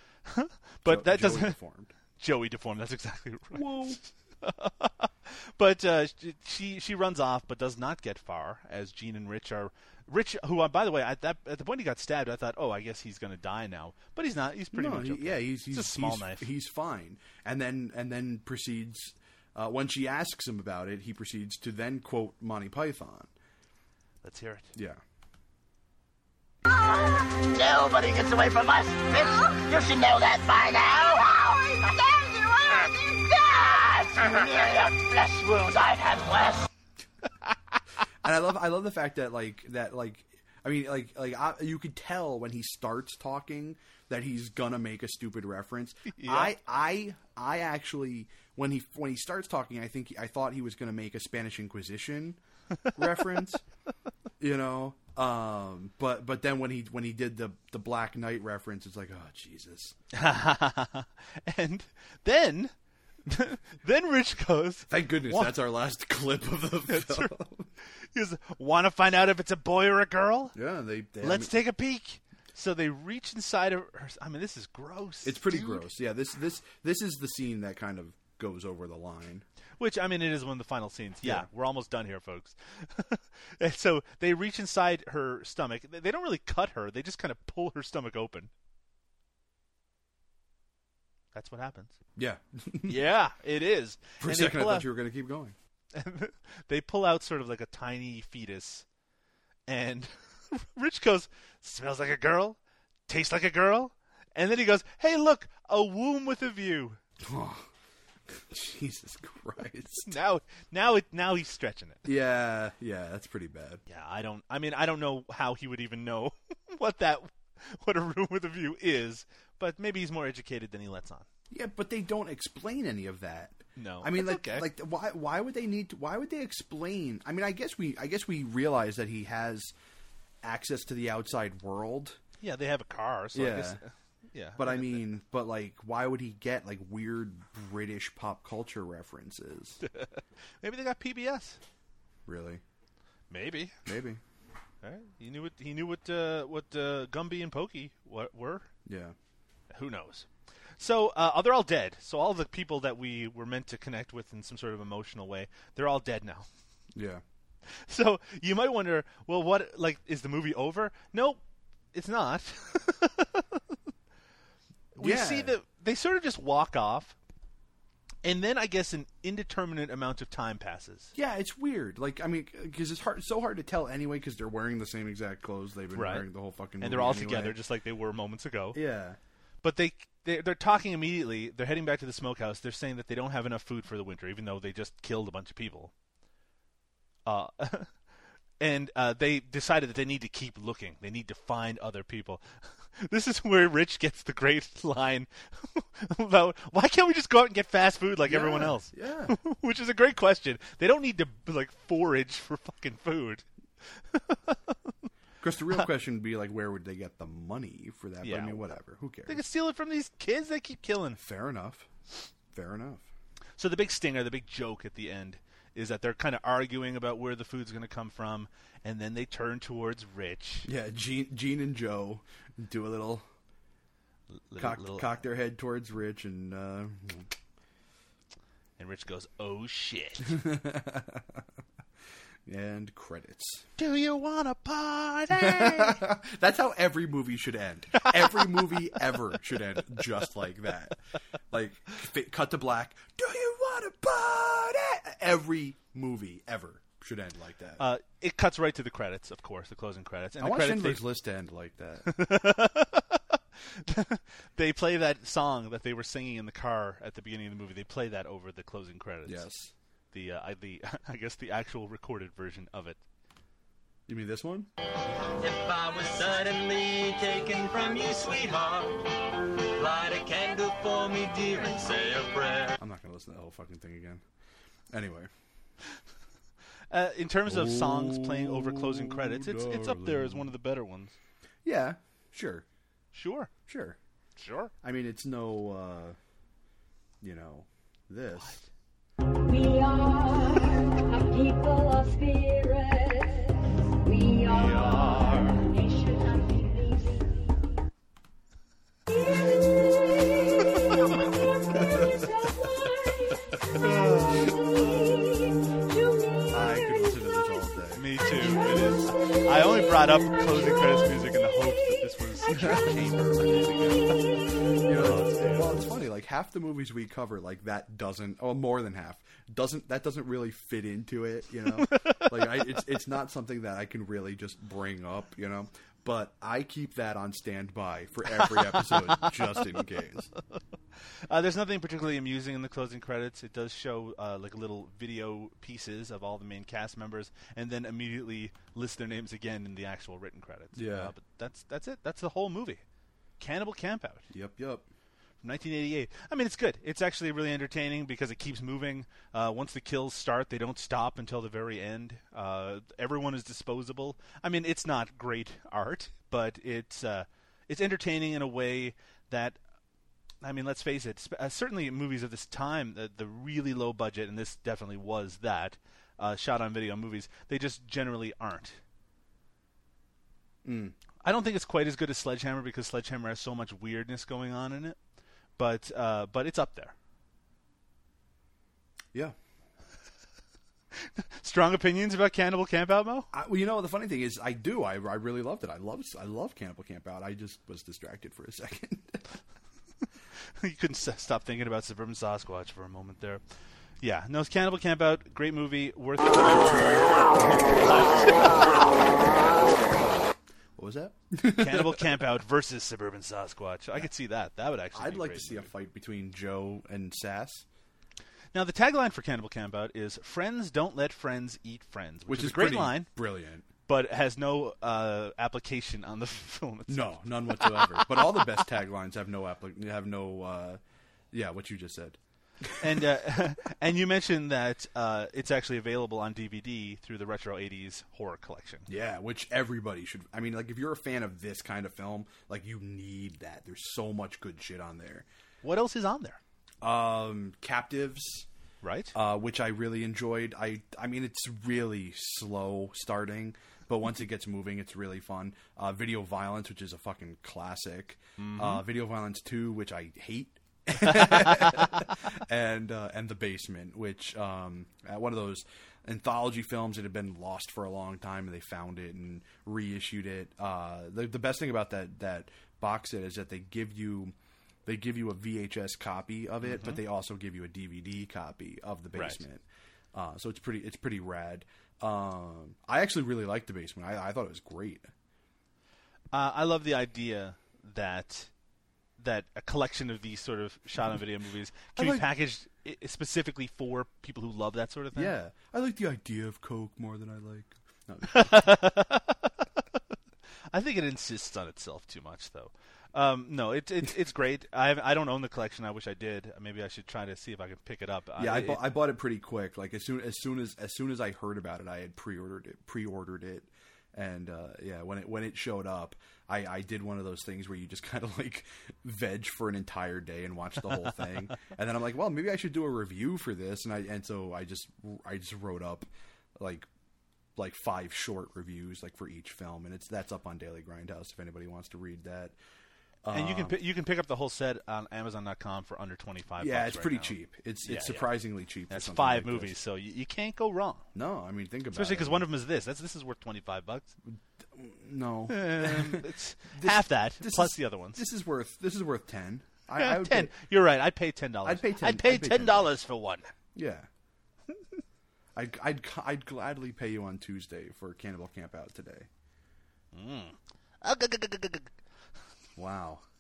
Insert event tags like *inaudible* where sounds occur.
*laughs* but that Joey doesn't *laughs* deformed. Joey deformed. That's exactly right. *laughs* but uh, she she runs off, but does not get far as Gene and Rich are. Rich, who uh, by the way, at that at the point he got stabbed, I thought, oh, I guess he's gonna die now. But he's not. He's pretty No, much he- okay. yeah, he's he's it's a small he's, knife. He's fine, and then and then proceeds uh, when she asks him about it, he proceeds to then quote Monty Python. Let's hear it. Yeah, Nobody gets away from us, bitch. You should know that by now. Yes! Myriad flesh wounds I've had less. and I love I love the fact that like that like I mean like like I, you could tell when he starts talking that he's gonna make a stupid *laughs* reference. Yeah. I I I actually when he when he starts talking, I think I thought he was gonna make a Spanish *laughs* Inquisition reference, you know. Um, but but then when he when he did the the Black Knight reference, it's like oh Jesus. *laughs* and then *laughs* then Rich goes. Thank goodness "Wa- that's our last *laughs* clip of the film. *laughs* That's right. He goes, "Want to find out if it's a boy or a girl? Yeah, they. they Let's I mean, take a peek." So they reach inside of her. I mean, this is gross. It's pretty dude. gross. Yeah, this this this is the scene that kind of goes over the line. Which I mean, it is one of the final scenes. Yeah, Yeah. we're almost done here, folks. *laughs* and so they reach inside her stomach. They- They don't really cut her; they just kind of pull her stomach open. That's *laughs* what happens. Yeah. yeah, it is. For a And they second, I pull thought out- you were going to keep going. *laughs* they pull out sort of like a tiny fetus, and *laughs* Rich goes, "Smells like a girl, tastes like a girl," and then he goes, "Hey, look, a womb with a view." *laughs* Jesus Christ! Now, now, it, now he's stretching it. Yeah, yeah, that's pretty bad. Yeah, I don't. I mean, I don't know how he would even know *laughs* what that, what a room with a view is. But maybe he's more educated than he lets on. Yeah, but they don't explain any of that. No, I mean, that's like, okay. like why why would they need? To, why would they explain? I mean, I guess we I guess we realize that he has access to the outside world. yeah, they have a car. So I Yeah. guess, yeah. But I mean, but like, why would he get like weird British pop culture references? maybe they got PBS. Really? Maybe. Maybe. All right. He knew what he knew what uh, what uh, Gumby and Pokey what were. Yeah. Who knows? So uh, oh, they're all dead. So all the people that we were meant to connect with in some sort of emotional way, they're all dead now. *laughs* Yeah. So you might wonder, well, what like is the movie over? No, it's not. *laughs* we Yeah. see that they sort of just walk off, and then I guess an indeterminate amount of time passes. Yeah, it's weird. Like, I mean, because it's hard, so hard to tell anyway. Because they're wearing the same exact clothes they've been Right. wearing the whole fucking. and they're movie all anyway. together just like they were moments ago. Yeah. But they they they're talking immediately. They're heading back to the smokehouse. They're saying that they don't have enough food for the winter, even though they just killed a bunch of people. Uh, *laughs* and uh, they decided that they need to keep looking. They need to find other people. *laughs* this is where Rich gets the great line *laughs* about why can't we just go out and get fast food like everyone Yeah, else? yeah. *laughs* which is a great question. They don't need to like forage for fucking food. Because *laughs* the real question would be like, where would they get the money for that? But Yeah. I mean, whatever. Who cares? They can steal it from these kids they keep killing. Fair enough. Fair enough. So the big stinger, the big joke at the end is that they're kind of arguing about where the food's going to come from, and then they turn towards Rich. Yeah, Gene, Gene and Joe do a little Little- cock, little- cock their head towards Rich, and uh, And Rich goes, "Oh *laughs* shit." and credits. Do you want to party? *laughs* That's how every movie should end. Every movie ever should end just like that. Like fit, cut to black. Do you want to party? Every movie ever should end like that. Uh, it cuts right to the credits, of course, the closing credits. And I the want credits Schindler's they, List to end like that. *laughs* they play that song that they were singing in the car at the beginning of the movie. They play that over the closing credits. *laughs* Yes. The uh, I, the *laughs* I guess the actual recorded version of it. You mean this one? If I was suddenly taken from you, sweetheart, light a candle for me, dear, and say a prayer. I'm not gonna listen to the whole fucking thing again. Anyway, Uh, in terms of songs playing over closing credits, it's it's up there as darling. one of the better ones. yeah, sure, Sure. sure. Sure. I mean, it's no, uh, you know, this. We are a people of spirit. We are a nation of beliefs. I could listen to this all day. Me too. It is. I only brought up closing credits music in the hope that this was. You know, it's- well, it's funny. Like half the movies we cover, like that doesn't, or more than half, doesn't that doesn't really fit into it. You *laughs* know, like I, it's it's not something that I can really just bring up. You know, but I keep that on standby for every episode just in case. Uh, there's nothing particularly amusing in the closing credits. It does show uh, like little video pieces of all the main cast members, and then immediately list their names again in the actual written credits. Yeah. Uh, but that's that's it. That's the whole movie. Cannibal Campout. Yep, yep. From 1988. I mean, it's good. It's actually really entertaining because it keeps moving. Uh, once the kills start, they don't stop until the very end. Uh, everyone is disposable. I mean, it's not great art, but it's uh, it's entertaining in a way that I mean, let's face it. sp- Uh, certainly, movies of this time, the, the really low budget, and this definitely was that, uh, shot on video movies, they just generally aren't. Mm. I don't think it's quite as good as Sledgehammer because Sledgehammer has so much weirdness going on in it, but uh, but it's up there. Yeah. Strong opinions about Cannibal Campout, Mo? I, well, you know the funny thing is, I do. I, I really loved it. I love I love Cannibal Campout. I just was distracted for a second. *laughs* *laughs* you couldn't s- stop thinking about Suburban Sasquatch for a moment there. Yeah, no, it's Cannibal Campout, great movie, worth *laughs* it. What was that? Cannibal Campout versus Suburban Sasquatch. I could see that. That would actually. I'd be like great. to see a fight between Joe and Sass, Now the tagline for Cannibal Campout is "Friends don't let friends eat friends," which, is, a great pretty line, brilliant. but it has no uh, application on the *laughs* film. *laughs* No, Itself. none whatsoever. but all the best taglines have no applic- have no uh yeah, what you just said. and uh, *laughs* and you mentioned that uh, it's actually available on DVD through the Retro '80s Horror Collection. Yeah, which everybody should I mean like if you're a fan of this kind of film, like you need that. There's so much good shit on there. What else is on there? Um Captives Right. Uh, which I really enjoyed. I I mean it's really slow starting, but once it gets moving it's really fun. Uh Video Violence, which is a fucking classic. Mhm. Uh Video Violence 2, which I hate. and uh, and the basement, which um, uh, one of those anthology films that had been lost for a long time, and they found it and reissued it. Uh, the, the best thing about that that box set is that they give you they give you a VHS copy of it, but Mhm. they also give you a DVD copy of the Right. basement. Uh, so it's pretty it's pretty rad. Um, I actually really liked the basement. I, I thought it was great. Uh, I love the idea that that a collection of these sort of shot on video movies *laughs* can I be like- packaged i- specifically for people who love that sort of thing. Yeah, I like the idea of Coke more than I like. No. I think it insists on itself too much, though. Um, no, it's it's it's great. I have, I don't own the collection. I wish I did. Maybe I should try to see if I can pick it up. Yeah, I, it- bought, I bought it pretty quick. Like as soon as soon as as soon as I heard about it, I had pre-ordered it. Pre-ordered it, and uh, yeah, when it when it showed up, I I did one of those things where you just *laughs* kind of like veg for an entire day and watch the whole *laughs* thing. and then I'm like, well, maybe I should do a review for this. And I and so I just I just wrote up like like five short reviews like for each film, and it's that's up on Daily Grindhouse if anybody wants to read that. and you can pi- you can pick up the whole set on Amazon.com for under twenty five. Yeah, it's pretty cheap. It's- it's surprisingly cheap for That's something five like movies, this. so you, you can't go wrong. No, I mean think about especially it. because one of them is this. That's this is worth twenty *laughs* five bucks. *laughs* No, Um, it's This- half that this plus is- the other ones. This is worth this is worth ten. *laughs* I, Yeah, I would ten. pay- You're right. I'd pay ten dollars. I'd pay ten. I'd pay ten dollars for one. Yeah. *laughs* I'd, I'd I'd gladly pay you on Tuesday for Cannibal Camp Out today. Wow.